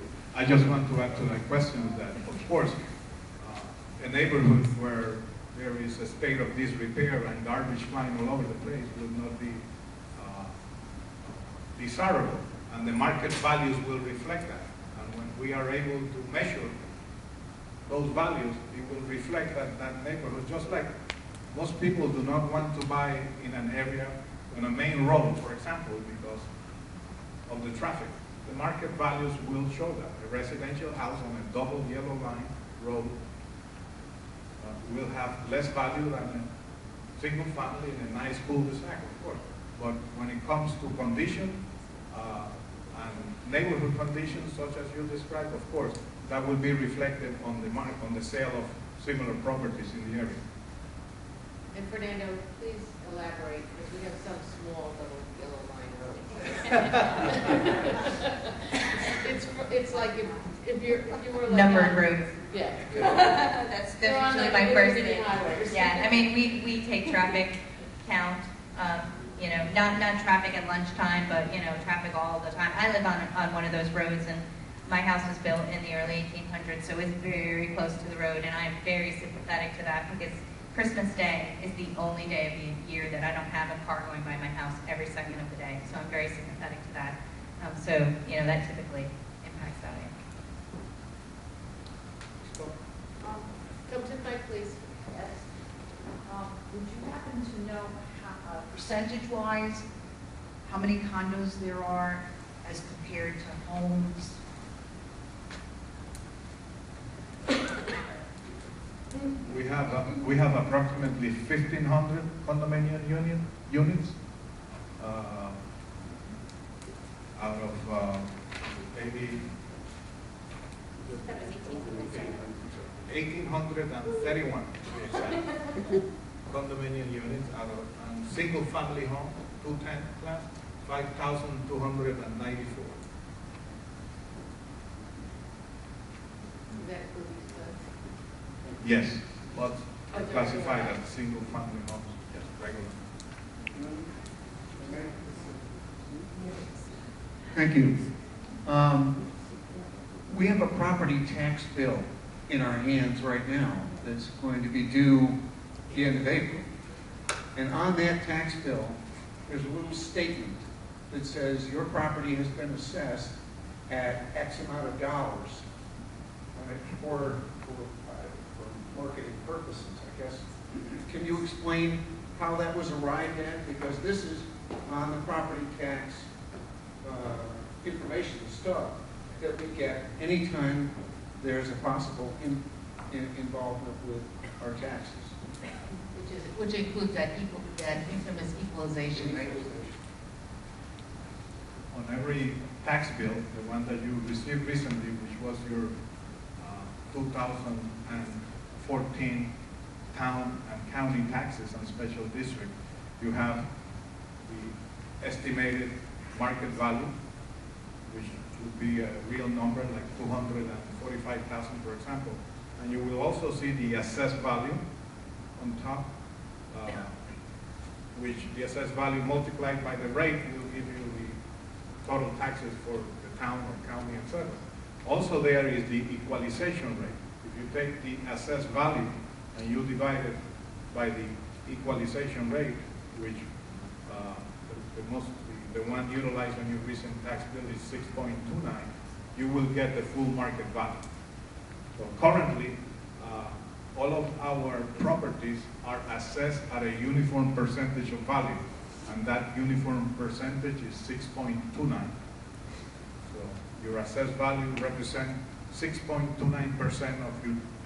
I just want to add to that question that, of course, uh, a neighborhood where there is a state of disrepair and garbage flying all over the place will not be uh, desirable, and the market values will reflect that. And when we are able to measure those values, it will reflect that, that neighborhood, just like most people do not want to buy in an area, on a main road, for example, because of the traffic. The market values will show that. A residential house on a double yellow line road uh, will have less value than a single family in a nice cul-de-sac, of course. But when it comes to condition, uh, and neighborhood conditions such as you described, of course, that will be reflected on the mark, on the sale of similar properties in the area. And Fernando, please elaborate, because we have some small little yellow line roads. It's, it's like if, if you're, if you were like. Numbered on- roads. Yeah. That's, They're on that's usually like my first little thing. highways. Yeah, I mean, we, we take traffic count, um, you know, not, not traffic at lunchtime, but, you know, traffic all the time. I live on, on one of those roads and my house was built in the early eighteen hundreds, so it's very close to the road and I'm very sympathetic to that because Christmas Day is the only day of the year that I don't have a car going by my house every second of the day, so I'm very sympathetic to that. Um, so, you know, that typically impacts that. Um, Come to the mic, please. Yes. Um, Would you happen to know uh, percentage-wise, how many condos there are as compared to homes? We have, uh, we have approximately 1,500 condominium union, units uh, out of uh, maybe 1,831 condominium units out of um, single family home, 210 class, 5,294. Yes, but classified as single-family homes, yes, regular. Thank you. Um, We have a property tax bill in our hands right now that's going to be due the end of April. And on that tax bill, there's a little statement that says your property has been assessed at X amount of dollars right, for, for, for marketing purposes, I guess. Can you explain how that was arrived at? Because this is on the property tax uh, information stuff that we get anytime there's a possible in- in- involvement with our taxes. Which is, which includes that equal, that infamous equalization rate. On every tax bill, the one that you received recently, which was your uh, 2014 town and county taxes and special district, you have the estimated market value, which would be a real number, like 245,000, for example. And you will also see the assessed value on top, uh, which the assessed value multiplied by the rate will give you the total taxes for the town or county, etc. Also there is the equalization rate. You take the assessed value and you divide it by the equalization rate, which uh, the, the most, the, the one utilized on your recent tax bill is 6.29, you will get the full market value. So currently, uh, all of our properties are assessed at a uniform percentage of value, and that uniform percentage is 6.29. So your assessed value represents 6.29% of your